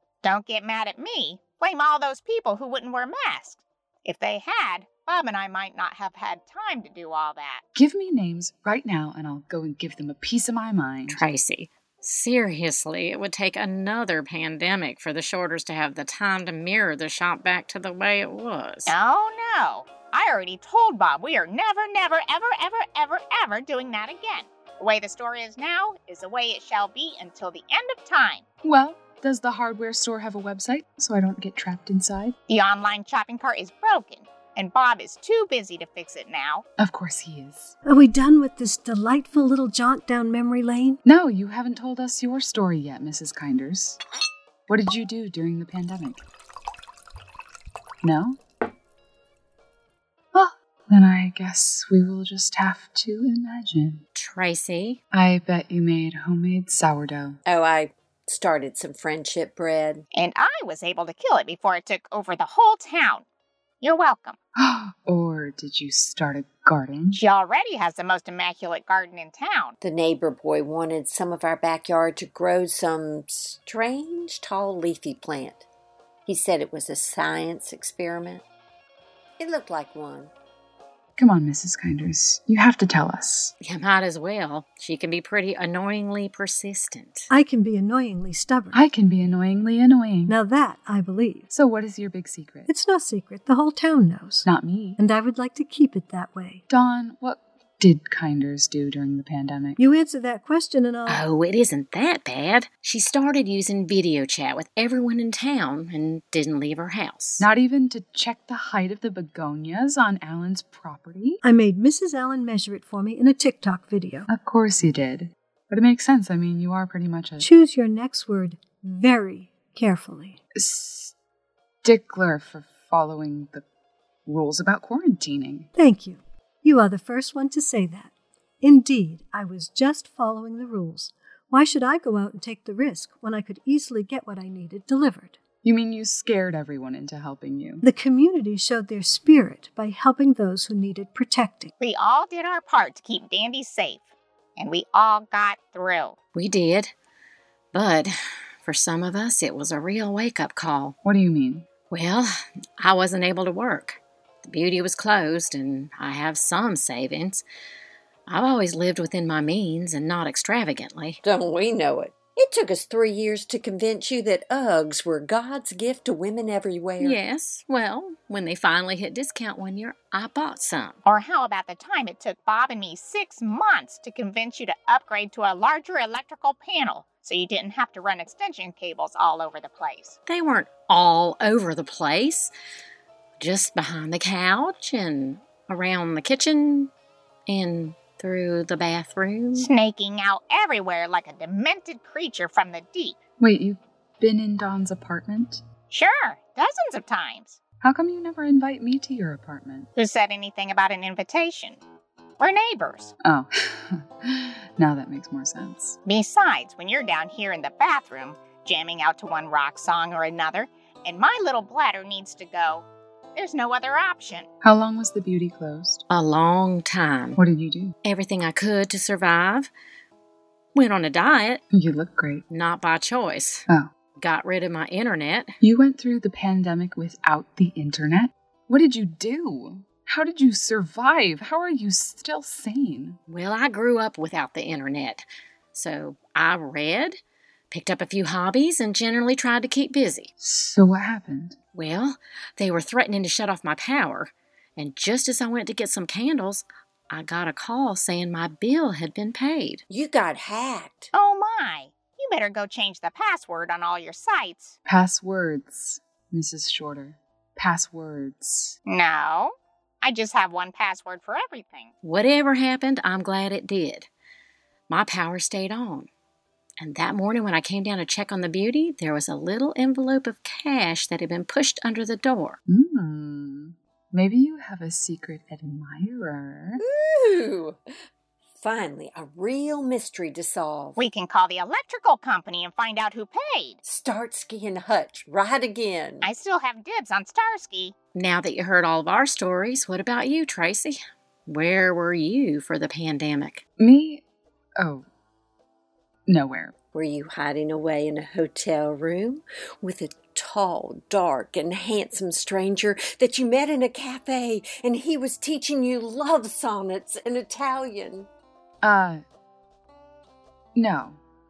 Don't get mad at me. Blame all those people who wouldn't wear masks. If they had, Bob and I might not have had time to do all that. Give me names right now and I'll go and give them a piece of my mind. Tracy, seriously, it would take another pandemic for the shorters to have the time to mirror the shop back to the way it was. No, Oh, no. I already told Bob we are never, never, ever, ever, ever, ever doing that again. The way the store is now is the way it shall be until the end of time. Well, does the hardware store have a website so I don't get trapped inside? The online shopping cart is broken, and Bob is too busy to fix it now. Of course he is. Are we done with this delightful little jaunt down memory lane? No, you haven't told us your story yet, Mrs. Kinders. What did you do during the pandemic? No? Well, then I guess we will just have to imagine. Tracy, I bet you made homemade sourdough. Oh, I started some friendship bread. And I was able to kill it before it took over the whole town. You're welcome. or did you start a garden? She already has the most immaculate garden in town. The neighbor boy wanted some of our backyard to grow some strange tall leafy plant. He said it was a science experiment. It looked like one. Come on, Mrs. Kinders. You have to tell us. you might as well. She can be pretty annoyingly persistent. I can be annoyingly stubborn. I can be annoyingly annoying. Now that I believe. So, what is your big secret? It's no secret. The whole town knows. not me. And I would like to keep it that way. Don, what did Kinders do during the pandemic? You answer that question and I'll. Oh, it isn't that bad. She started using video chat with everyone in town and didn't leave her house. Not even to check the height of the begonias on Alan's property? I made Mrs. Allen measure it for me in a TikTok video. Of course you did. But it makes sense. I mean, you are pretty much Oh. a Choose your next word very carefully. stickler for following the rules about quarantining. Thank you. You are the first one to say that. Indeed, I was just following the rules. Why should I go out and take the risk when I could easily get what I needed delivered? You mean you scared everyone into helping you? The community showed their spirit by helping those who needed protecting. We all did our part to keep Dandy safe, and we all got through. We did. But for some of us, it was a real wake up call. What do you mean? Well, I wasn't able to work. The beauty was closed, and I have some savings. I've always lived within my means and not extravagantly. Don't we know it? It took us three years to convince you that Uggs were God's gift to women everywhere. Yes, well, when they finally hit discount one year, I bought some. Or how about the time it took Bob and me six months to convince you to upgrade to a larger electrical panel so you didn't have to run extension cables all over the place? They weren't all over the place, just behind the couch and around the kitchen and through the bathroom. Snaking out everywhere like a demented creature from the deep. Wait, you've been in Don's apartment? Sure, dozens of times. How come you never invite me to your apartment? Who said anything about an invitation? We're neighbors. Oh, now that makes more sense. Besides, when you're down here in the bathroom, jamming out to one rock song or another, and my little bladder needs to go, there's no other option. How long was the beauty closed? A long time. What did you do? Everything I could to survive. Went on a diet, You look great. not by choice. Oh, got rid of my internet. you went through the pandemic without the internet? What did you do? How did you survive? How are you still sane? Well, I grew up without the internet. So I read, picked up a few hobbies, and generally tried to keep busy. So, what happened? Well, they were threatening to shut off my power. And just as I went to get some candles, I got a call saying my bill had been paid. You got hacked. Oh my! You better go change the password on all your sites. Passwords, Mrs. Shorter. Passwords. No, I just have one password for everything. Whatever happened, I'm glad it did. My power stayed on. And that morning, when I came down to check on the beauty, there was a little envelope of cash that had been pushed under the door. Hmm. Maybe you have a secret admirer. Ooh. Finally, a real mystery to solve. We can call the electrical company and find out who paid. Starsky and Hutch, right again. I still have dibs on Starsky. Now that you heard all of our stories, what about you, Tracy? Where were you for the pandemic? Me? Oh. Nowhere. Were you hiding away in a hotel room with a tall, dark, and handsome stranger that you met in a cafe and he was teaching you love sonnets in Italian? Uh. No.